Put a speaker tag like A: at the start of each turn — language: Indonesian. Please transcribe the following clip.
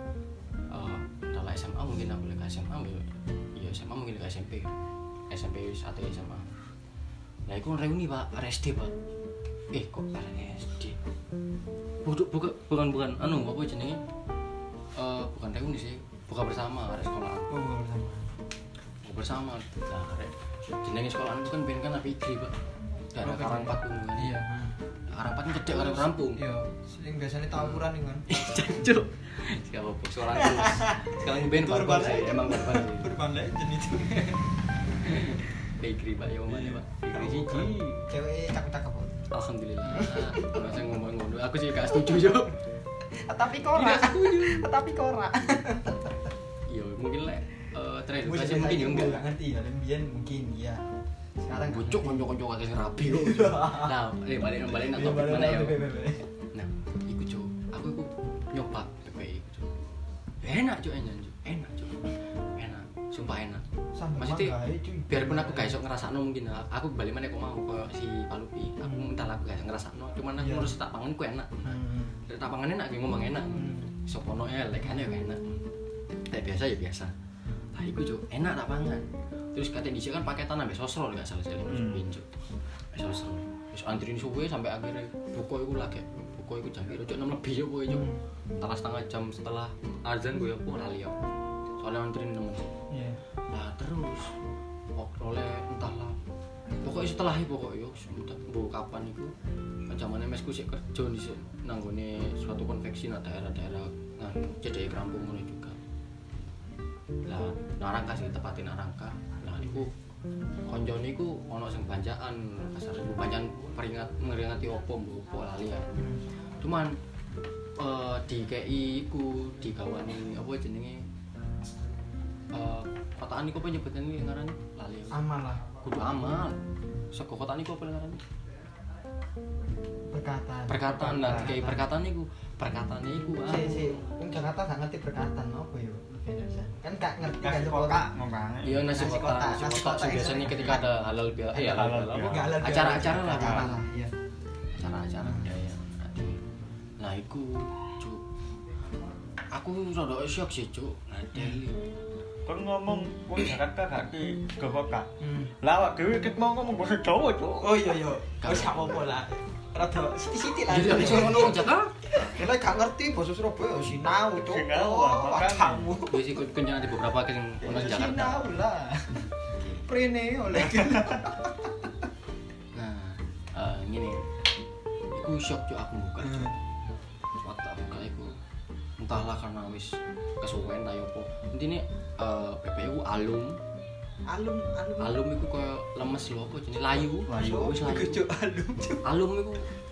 A: Eh, entahlah SMA mungkin aku lek SMA ya. Iya, SMA mungkin lek SMP. SMP wis atau SMA. Lah iku reuni Pak, RSD Pak. Eh, kok RSD? Bukan bukan bukan, bukan anu apa jenenge? Eh, bukan reuni sih, buka bersama ada sekolah.
B: Oh, bukan bersama.
A: Buka bersama. Nah, arek- jenenge sekolah itu kan ben kan api igri, Pak. Gak ada
B: Oke.
A: karang pat kan.
B: Iya.
A: Harapan gede karo rampung.
B: Iya, sing biasanya tawuran nih kan.
A: Jancuk. Siapa bos seorang terus. Sekarang band
B: Turban
A: barbar sih,
B: aja.
A: emang barbar sih.
B: Berban legend itu.
A: Bakery Pak Yoma ya Pak. Bakery siji.
B: Cewek cakep-cakep. kok.
A: Alhamdulillah. Masa ngomong ngono, aku sih gak setuju yo. Ah,
B: Tapi kora. Tapi kora.
A: Iya, mungkin lek eh teredukasi mungkin yo enggak.
B: ngerti ya, lembian mungkin ya. Sekarang
A: Bocok konco-konco kate sing rapi kok. Nah, eh balik balik nang
B: Iya,
A: topik mana ya? Nah, iku cuk, aku iku nyoba bebek iku cuk. Enak cuk, enak cuk, enak cuk. Enak, sumpah enak. Maksudnya, biarpun aku gak iso ngerasakno mungkin ah, aku balik mana kok mau koyo si Palupi. Aku
B: Hmm.
A: entahlah aku gak iso ngerasakno, cuman aku
B: Iya. Hmm.
A: ngurus tak pangan ku enak. Lek tak pangan enak ge ngomong enak. Sopono elek kan ya enak. Lek biasa ya biasa. Lah iku cuk, enak tak pangan. Terus katanya dhisik kan paketan ambek sosro gak salah jalan
C: Hmm.
A: hmm. cuk. Ambek sosro. Terus antriin suwe sampai akhirnya buka iku lagi. Buka iku jam piro cuk 6 lebih yo kowe cuk. Telah setengah jam setelah azan gue aku lali aku. Soalnya antriin nemen sih.
B: Iya.
A: Nah terus kok oleh entahlah. Pokoknya setelah itu pokoknya yo sebentar. Bu kapan itu? Zamannya mesku sik kerja di sini nanggone suatu konveksi nah daerah-daerah nang cedek kampung ngono juga. Lah narangka sih tepatin narangka. Lah niku konco niku ono sing banjakan kasar ibu banjakan peringat ngeringati opo mbok opo lali ya. Cuman eh di KI ku digawani apa jenenge eh kotaan niku apa nyebutnya ini ngaran lali aku.
B: Amal lah
A: kudu amal sego kotaan niku apa ngaran
B: perkataan.
A: perkataan ah. lah kayak perkataan niku perkataannya itu
B: Si,
A: anu.
B: si, yang Jakarta gak ngerti berkatan apa ya Indonesia. Kan gak ngerti
C: kasih kota ngomongnya
A: Iya nasi
B: Nasi
A: kotak,
B: kotak,
A: nasi
B: nasi
A: kotak
B: kotak
A: sih
B: itu
A: biasanya
B: enak.
A: ketika ada halal bihalal,
C: Ada
A: iya
C: halal
A: halal bihalal,
C: bihalal.
A: apa?
B: Gak lebih-
A: acara-acara lah,
B: Acara Hmm.
A: kan.
B: lah, iya.
A: acara-acara budaya. Aduh. Nah, iku cuk. Aku rada shock sih cuk. Nadeli.
C: kan ngomong wong Jakarta gak di ke kota
B: Hmm.
C: lah awak dhewe ket mau ngomong bahasa Jawa cuk
B: Oh iya iya.
A: Gak.
B: Wis gak apa-apa lah. Rada sithik-sithik lah.
A: Jadi ada sing ngono wong Jakarta.
B: Karena gak ngerti bahasa Surabaya oh, sinau Oh, cuk.
C: Sinau, makanya.
B: wajahmu.
A: Wis iku kencang di beberapa kali ono
B: Ya,
A: Jakarta.
B: Sinau lah. Prene oleh.
A: Nah, eh gini. Iku shock cuk aku buka.
B: Hmm.
A: Waktu aku buka iku entahlah karena wis kesuwen ta yo apa. Intine eh PPU alum,
B: Alum alum.
A: alum iku koyo lemes lho apa jenenge layu.
C: Layu.
A: wis layu.
B: Iku cuk alum cuk.
A: Alum iku